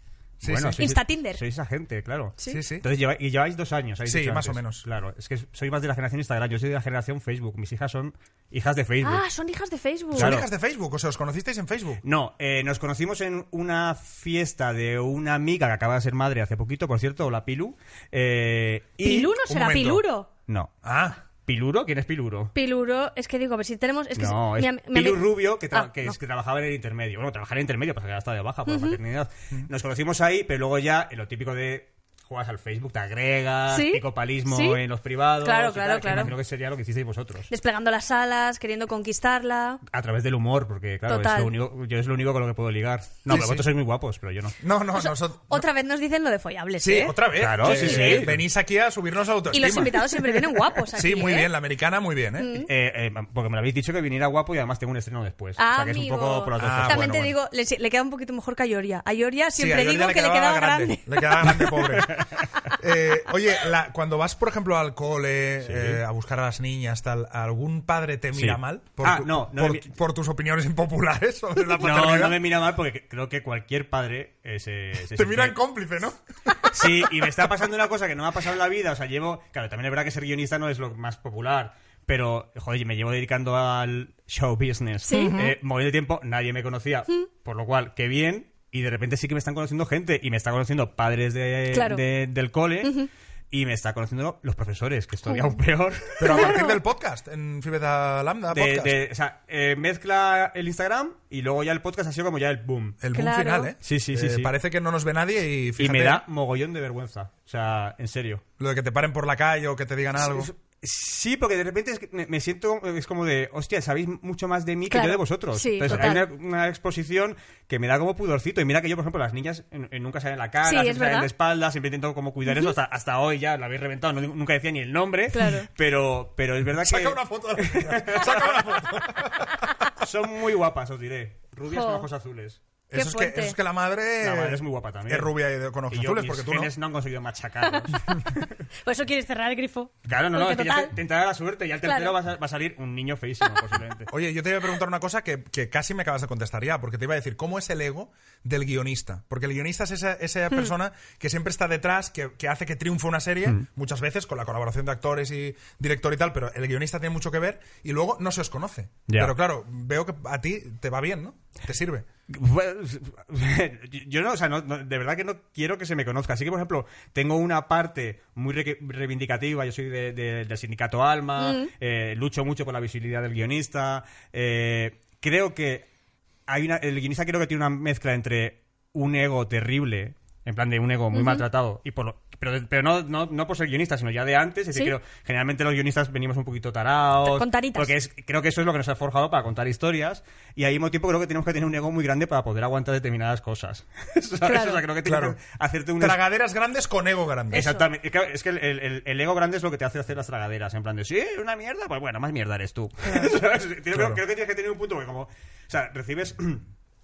Sí, sí. sois- Instatinder. Sois esa gente, claro. Sí. Sí, sí. Entonces, lleva- y lleváis dos años. habéis Sí, dicho más antes. o menos. Claro, es que soy más de la generación Instagram, yo soy de la generación Facebook. Mis hijas son hijas de Facebook. Ah, son hijas de Facebook. Son Claro. hijas de Facebook, o sea, os conocisteis en Facebook. No, eh, nos conocimos en una fiesta de una amiga que acaba de ser madre hace poquito, por cierto, la Pilu. Eh, y- Pilú no un será momento. Piluro. No. Ah, ¿Piluro? ¿Quién es Piluro? Piluro, es que digo, a ver si tenemos. Es que no, mi es am- mi Pilu ami- Rubio, que, tra- Ah, que, no. es- que trabajaba en el intermedio. Bueno, trabajaba en el intermedio, pasa que ahora está de baja por la maternidad. Nos conocimos ahí, pero luego ya, eh, lo típico de juegas al Facebook, te agregas, Sí, picopalismo sí. en los privados. Claro, y claro, tal, que claro. Imagino que sería lo que hicisteis vosotros. Desplegando las alas, queriendo conquistarla. A través del humor, porque claro, es Total. lo único, yo es lo único con lo que puedo ligar. No, Sí, pero sí. vosotros sois muy guapos, pero yo no. no, no, O sea, nosotros. Otra vez nos dicen lo de follables. Sí, ¿eh? otra vez. Eh, Claro, sí, sí. Venís aquí a subirnos Y autoestima. los invitados siempre vienen guapos. Aquí, Sí, muy ¿eh? Mm. bien, la americana muy bien, ¿eh? Eh, eh, porque me lo habéis dicho que viniera guapo y además tengo un estreno después. o sea, que es un Amigo. poco por las dos Ah, cosas. También bueno, te bueno. digo, le, le queda un poquito mejor que a Yoria. A Yoria Sí, siempre a Jordi digo que le quedaba quedaba grande. Le quedaba grande, pobre. Eh, oye, la- cuando vas, por ejemplo, al cole eh, a buscar a las niñas, tal, ¿algún padre te mira Sí. mal? Por, Ah, tu- no, no por, me mi- por tus opiniones impopulares sobre la No, paternidad. no me mira mal porque creo que cualquier padre eh, se, se Te siente- miran cómplice, ¿no? Sí, y me está pasando una cosa que no me ha pasado en la vida. O sea, llevo. Claro, también es verdad que ser guionista no es lo más popular. Pero, joder, me llevo dedicando al show business. Sí. Eh, mogollón de tiempo, nadie me conocía. Por lo cual, qué bien. Y de repente sí que me están conociendo gente. Y me están conociendo padres de, Claro. de- del cole. Y me están conociendo los profesores, que es todavía aún peor. Pero a partir del podcast, en Fibeta Lambda, De- podcast. de- o sea, eh, mezcla el Instagram y luego ya el podcast ha sido como ya el boom. El boom Claro. final, ¿eh? Sí, sí, sí, Eh, sí. Parece que no nos ve nadie y Y fíjate me da mogollón de vergüenza. O sea, en serio. lo de que te paren por la calle o que te digan algo. Es- Sí, porque de repente es que me, me siento, es como de, hostia, sabéis mucho más de mí Claro. que yo de vosotros. Sí, Entonces total. hay una, una exposición que me da como pudorcito. Y mira que yo, por ejemplo, las niñas en- en nunca salen la cara, Sí, siempre es salen verdad. de espalda, siempre intento como cuidar eso. Hasta, hasta hoy ya la habéis reventado, no digo- nunca decía ni el nombre. Claro. Pero, pero es verdad Saca que una foto. de la niña, Saca una foto. son muy guapas, os diré. Rubias Jo. con ojos azules. Qué Eso es, que, fuerte. eso es que la madre, La madre es muy guapa también. Es rubia y de- con ojos Y yo, azules, mis porque tú no. genes no. han conseguido machacarlos. Por eso quieres cerrar el grifo. claro, no, no, Porque es que ya total- te, te entrará la suerte y al tercero Claro. va, a, va a salir un niño feísimo, posiblemente. Oye, yo te iba a preguntar una cosa que, que casi me acabas de contestar ya, porque te iba a decir, ¿cómo es el ego del guionista? Porque el guionista es esa, Hmm. esa persona que siempre está detrás, que, que hace que triunfe una serie, Hmm. muchas veces con la colaboración de actores y director y tal, pero el guionista tiene mucho que ver y luego no se os conoce. Ya. Pero claro, veo que a ti te va bien, ¿no? Te sirve. Bueno, yo no, o sea, no- no, de verdad que no quiero que se me conozca. Así que, por ejemplo, tengo una parte muy re- reivindicativa. Yo soy de- de- del sindicato Alma, Mm. eh, lucho mucho por la visibilidad del guionista. eh, creo que hay una, el guionista creo que tiene una mezcla entre un ego terrible, en plan de un ego muy maltratado, y por lo- pero, pero no, no, no por ser guionista, sino ya de antes. Es Sí. decir, creo- generalmente los guionistas venimos un poquito tarados. Con taritas. Porque es- creo que eso es lo que nos ha forjado para contar historias y al mismo tiempo creo que tenemos que tener un ego muy grande para poder aguantar determinadas cosas. ¿Sabes? Claro. O sea, creo que tienes Claro. que hacerte un... Tragaderas grandes con ego grande. Exactamente. Claro, Es que el, el- el ego grande es lo que te hace hacer las tragaderas. En plan de, sí, una mierda, pues bueno, más mierda eres tú. ¿Sabes? Creo, Claro. creo que tienes que tener un punto porque como... O sea, recibes...